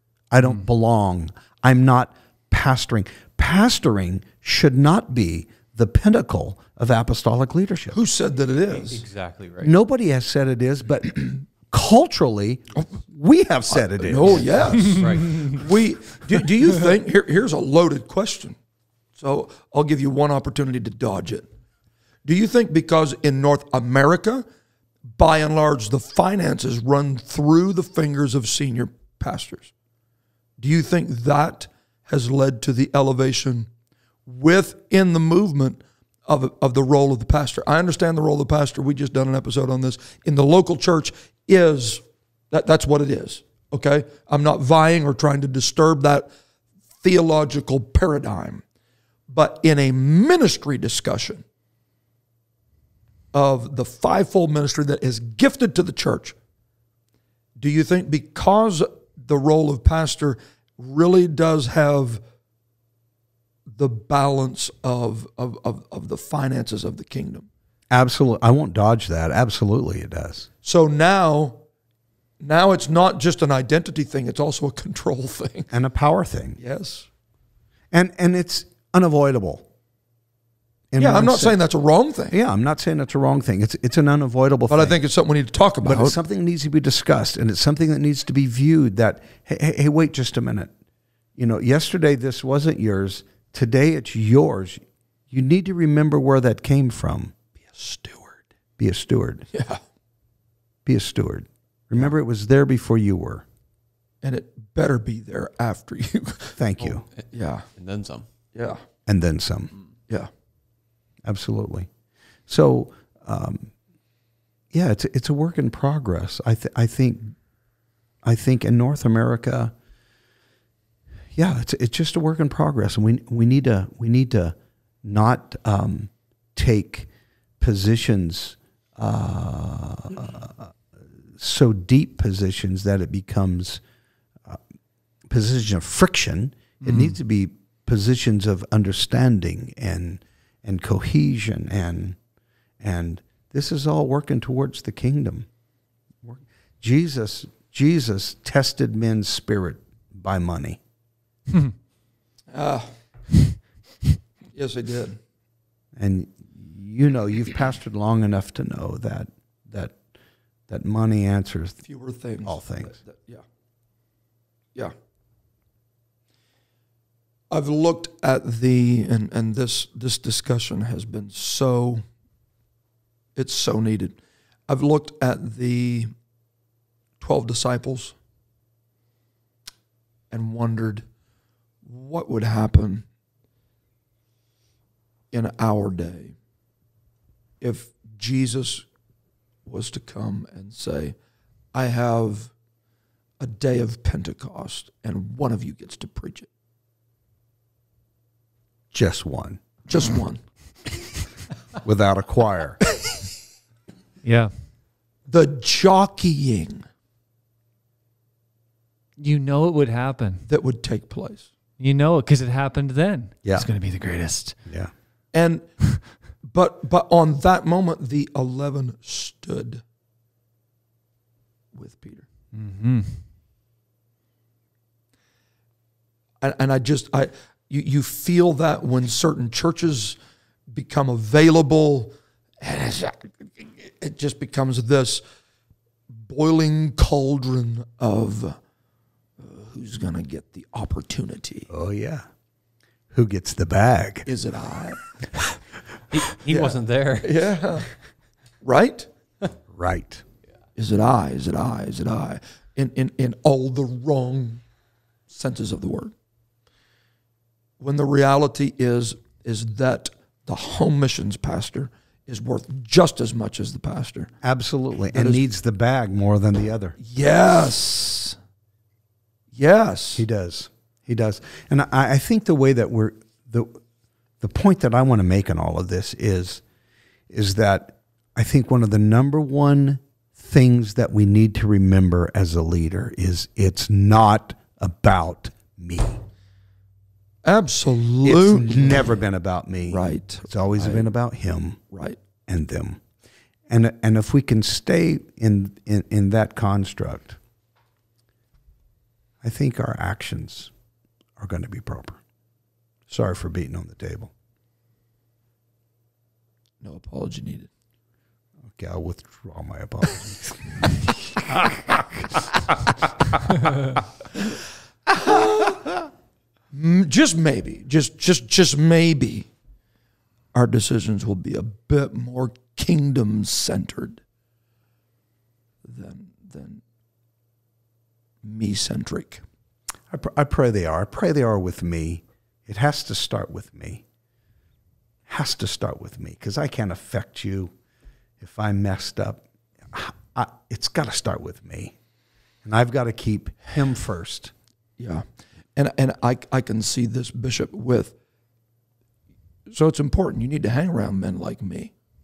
I don't belong. I'm not pastoring. Pastoring should not be the pinnacle of apostolic leadership. Who said that it is? Exactly right. Nobody has said it is, but culturally, we have said it is. Oh yes. Right. we do, do you think here, here's a loaded question so i'll give you one opportunity to dodge it do you think because in north america by and large the finances run through the fingers of senior pastors. Do you think that has led to the elevation within the movement of, of the role of the pastor? I understand the role of the pastor. We just done an episode on this. In the local church is that, that's what it is okay? I'm not vying or trying to disturb that theological paradigm. But in a ministry discussion of the fivefold ministry that is gifted to the church, do you think because the role of pastor really does have the balance of, of, of, of the finances of the kingdom? Absolutely. I won't dodge that. Absolutely, it does. So now, now it's not just an identity thing; it's also a control thing. And a power thing. Yes. And and it's unavoidable. In Yeah, I'm not sense. saying that's a wrong thing, Yeah, I'm not saying that's a wrong thing. It's it's an unavoidable but thing. I think it's something we need to talk about. but it's something that needs to be discussed, and it's something that needs to be viewed. That hey, hey, hey, wait just a minute. You know, yesterday this wasn't yours. Today it's yours. You need to remember where that came from. Be a steward. Be a steward. Yeah. Be a steward. Remember, it was there before you were. And it better be there after you. Thank you, oh, yeah. And then some. Yeah. and then some. Yeah. Absolutely. So, um, yeah, it's it's a work in progress. I th- I think I think in North America, yeah, it's it's just a work in progress, and we we need to we need to not um, take positions uh, so deep positions that it becomes uh, position of friction. It needs to be positions of understanding and and cohesion and and this is all working towards the kingdom. Jesus Jesus tested men's spirit by money. Ah, Yes, I did. And you know, you've pastored long enough to know that that that money answers Fewer things. all things. That- that- yeah. Yeah. I've looked at the and and this this discussion has been so it's so needed. I've looked at the 12 disciples and wondered what would happen in our day if Jesus was to come and say, I have a day of Pentecost and one of you gets to preach it. Just one Just one. without a choir. Yeah. The jockeying You know it would happen. that would take place. You know it because it happened then. Yeah. It's going to be the greatest. yeah. And but but on that moment the 11 stood with Peter. Mm-hmm. and, and I just I you you feel that when certain churches become available, and it just becomes this boiling cauldron of uh, who's going to get the opportunity. Oh yeah. Who gets the bag? Is it I? He, he wasn't there. Yeah, right. Right. Is it I? Is it I? Is it I? In in in all the wrong senses of the word. When the reality is is that the home missions pastor is worth just as much as the pastor. Absolutely. And is- needs the bag more than the other. Yes. Yes. He does. He does. And I, I think the way that we're the the point that I want to make in all of this is is that I think one of the number one things that we need to remember as a leader is it's not about me. Absolutely. It's never been about me. Right. It's always been about him Right. and them. And and if we can stay in, in, in that construct, I think our actions are going to be proper. Sorry for beating on the table. No apology needed. Okay, I'll withdraw my apologies. Just maybe, just just just maybe our decisions will be a bit more kingdom centered than than me centric. I, pr- I pray they are. I pray they are with me. It has to start with me. Has to start with me because I can't affect you if I messed up. I, it's got to start with me, and I've got to keep him first. Yeah. And and I I can see this bishop with so it's important you need to hang around men like me.